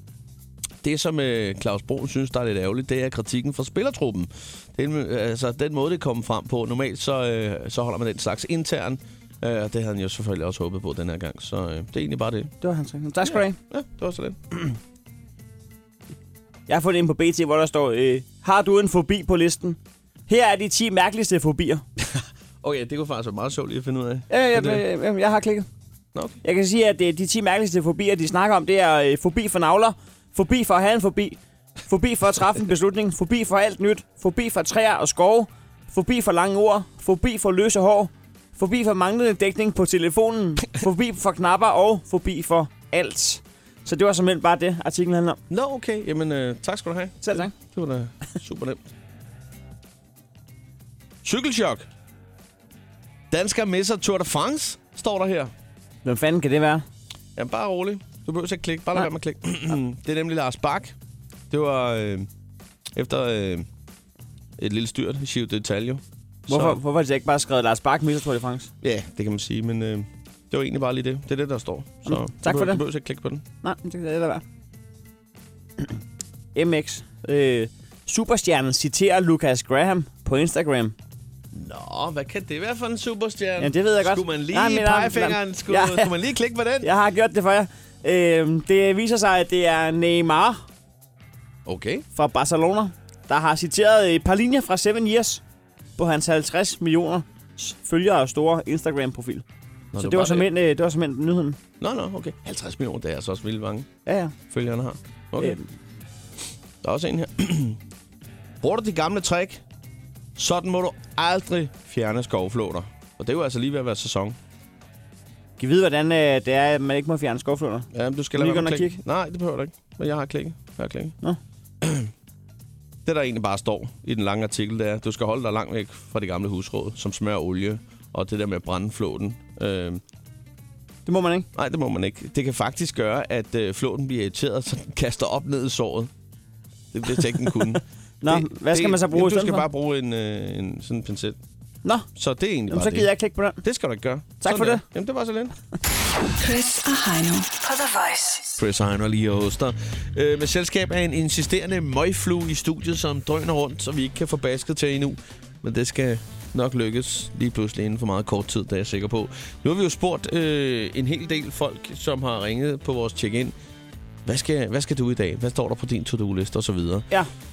Det, som øh, Claus Brun synes, der er lidt ærgerligt, det er kritikken fra spillertruppen. Det er, øh, altså, den måde, det kom frem på. Normalt så, øh, så holder man den slags intern. Øh, og det havde han jo selvfølgelig også håbet på den her gang. Så øh, det er egentlig bare det. Det var hans reaktion. Tak skal du have. Ja, det var så det. Jeg har fundet en på BT, hvor der står, øh, har du en fobi på listen? Her er de 10 mærkeligste fobier. Okay, det kunne faktisk være meget sjovt lige at finde ud af. Ja, ja, Men, øh, ja, ja, jeg har klikket. Nå, okay. Jeg kan sige, at øh, de 10 mærkeligste fobier, de snakker om, det er øh, fobi for navler, fobi for at have en fobi, fobi for at træffe en beslutning, fobi for alt nyt, fobi for træer og skove, fobi for lange ord, fobi for løse hår, fobi for manglende dækning på telefonen, fobi for knapper og fobi for alt. Så det var simpelthen bare det, artiklen handler om. Nå, okay. Jamen, øh, tak skal du have. Selv tak. Det var da super nemt. Cykelchok. Dansker misser Tour de France, står der her. Hvem fanden kan det være? Jamen, bare rolig. Du behøver ikke at klikke. Bare lad Nej. være med at klikke. det er nemlig Lars Bak. Det var øh, efter øh, et lille styrt i Giro d'Italia. Hvorfor, Så, hvorfor har de ikke bare skrevet Lars Bak, Mr. Tour de France? ja, det kan man sige, men øh, det var egentlig bare lige det. Det er det, der står. Så Jamen, du Mm. tak for behøver- det. Du behøver ikke at klikke på den. Nej, det kan det da være. MX. Øh, superstjernen citerer Lucas Graham på Instagram. Nå, hvad kan det være for en superstjerne? Ja, det ved jeg godt. Skulle man lige Nej, Nej, men- pegefingeren? Skulle, Ja. ja. skulle man lige klikke på den? Jeg har gjort det for jer. Øh, det viser sig, at det er Neymar Okay. fra Barcelona, der har citeret et par linjer fra Seven Years på hans 50 millioner følgere og store Instagram-profil. Nå, Så var det var, bare simpelthen, øh, det var simpelthen nyheden. Nå, nå, okay. 50 millioner, det er altså også vildt mange Ja, ja. følgere, han har. Okay. Øhm. Der er også en her. Bruger du de gamle trick? Sådan må du aldrig fjerne skovflåter. Og det er jo altså lige ved at være sæson. Kan I vide, hvordan øh, det er, at man ikke må fjerne skovflunder? Ja, men du skal Må lade vi være gå med ind og at klikke. Nej, det behøver du ikke. Men jeg har klikket. Jeg har klikket. Nå. Det, der egentlig bare står i den lange artikel, det er, at du skal holde dig langt væk fra det gamle husråd, som smører olie, og det der med at brænde flåten. Øh, Det må man ikke. nej, det må man ikke. Det kan faktisk gøre, at øh, flåten bliver irriteret, så den kaster op ned i såret. Det bliver ikke, den kunne. Nå, det, hvad skal det, man så bruge jamen, i Du stedet skal for? bare bruge en, øh, en sådan en pincet. Nå, Så det er egentlig jamen, bare så det. gider jeg ikke klikke på den. Det skal du ikke gøre. Tak for der. det. Jamen, det var så lidt. Chris og Heino på The Voice. Chris Heiner lige og hoster. Øh, med selskab af en insisterende møgflue i studiet, som drøner rundt, så vi ikke kan få basket til endnu. Men det skal nok lykkes lige pludselig inden for meget kort tid, det er jeg sikker på. Nu har vi jo spurgt øh, en hel del folk, som har ringet på vores check-in. Hvad skal, hvad skal du i dag? Hvad står der på din to-do-liste osv.? Ja.